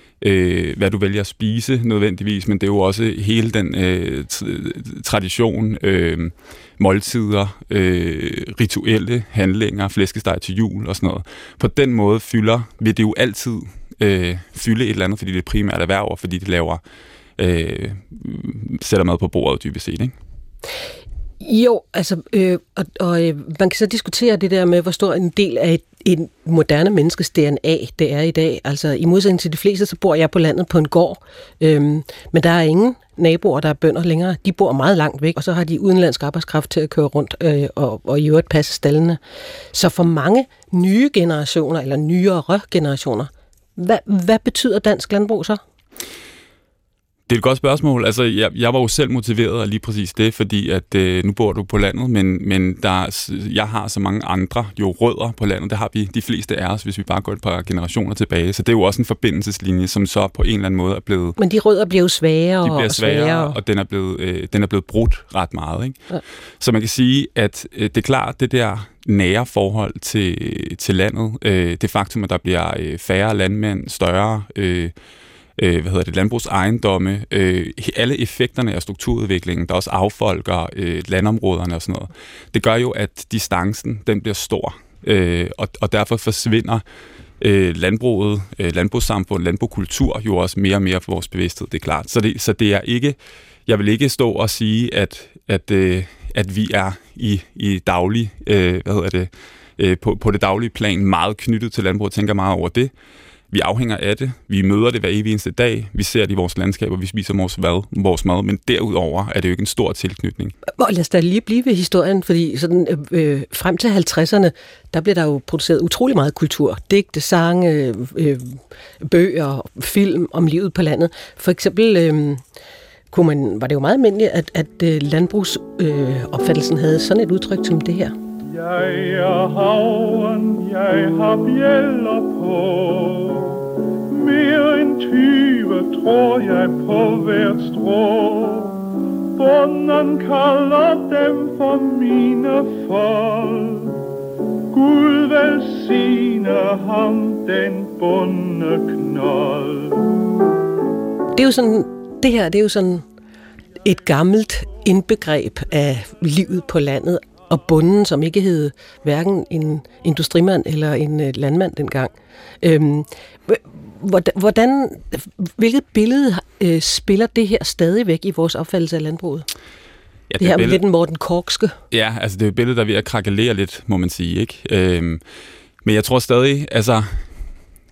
øh, hvad du vælger at spise nødvendigvis, men det er jo også hele den øh, tradition, øh, måltider, øh, rituelle handlinger, flæskesteg til jul og sådan noget. På den måde fylder, vil det jo altid øh, fylde et eller andet, fordi det er primært erhverv, og fordi det laver øh, sætter mad på bordet dybest set, ikke? Jo, altså, øh, og, og øh, man kan så diskutere det der med, hvor stor en del af et, et moderne menneskes DNA det er i dag. Altså, i modsætning til de fleste, så bor jeg på landet på en gård, øh, men der er ingen naboer, der er bønder længere. De bor meget langt væk, og så har de udenlandsk arbejdskraft til at køre rundt øh, og, og i øvrigt passe stallene. Så for mange nye generationer, eller nyere generationer, hvad, hvad betyder dansk landbrug så? Det er et godt spørgsmål. Altså, jeg, jeg var jo selv motiveret af lige præcis det, fordi at øh, nu bor du på landet, men, men der, jeg har så mange andre jo rødder på landet. Det har vi de fleste af os, hvis vi bare går et par generationer tilbage. Så det er jo også en forbindelseslinje, som så på en eller anden måde er blevet... Men de rødder bliver jo sværere De bliver og sværere, sværere. og den er blevet, øh, den er blevet brudt ret meget. Ikke? Ja. Så man kan sige, at øh, det er klart, det der nære forhold til, til landet, øh, det faktum, at der bliver øh, færre landmænd, større... Øh, øh, hvad hedder det, landbrugsejendomme, øh, alle effekterne af strukturudviklingen, der også affolker øh, landområderne og sådan noget, det gør jo, at distancen, den bliver stor, øh, og, og derfor forsvinder øh, landbruget, øh, landbrugssamfund, landbrugskultur jo også mere og mere for vores bevidsthed, det er klart. Så det, så det er ikke, jeg vil ikke stå og sige, at, at, øh, at vi er i, i daglig, øh, hvad hedder det, øh, på, på det daglige plan meget knyttet til landbruget, tænker meget over det. Vi afhænger af det. Vi møder det hver evig eneste dag. Vi ser det i vores landskab, og vi spiser vores, hvad, vores mad. Men derudover er det jo ikke en stor tilknytning. Og lad os da lige blive ved historien, fordi sådan, øh, øh frem til 50'erne, der blev der jo produceret utrolig meget kultur. Digte, sange, øh, øh, bøger, film om livet på landet. For eksempel... Øh, kunne man, var det jo meget almindeligt, at, at øh, landbrugsopfattelsen øh, havde sådan et udtryk som det her. Jeg er haven, jeg har bjæller på. Mere end 20 tror jeg på hvert strå. Bunden kalder dem for mine folk. Gud velsigne ham, den bunde knold. Det er jo sådan, det her det er jo sådan et gammelt indbegreb af livet på landet og bunden, som ikke hed hverken en industrimand eller en øh, landmand dengang. Øhm, hvordan, hvilket billede øh, spiller det her stadigvæk i vores opfattelse af landbruget? Ja, det, det her billede, lidt den Morten Korkske. Ja, altså det er et billede, der er ved at krakelere lidt, må man sige. ikke. Øhm, men jeg tror stadig, altså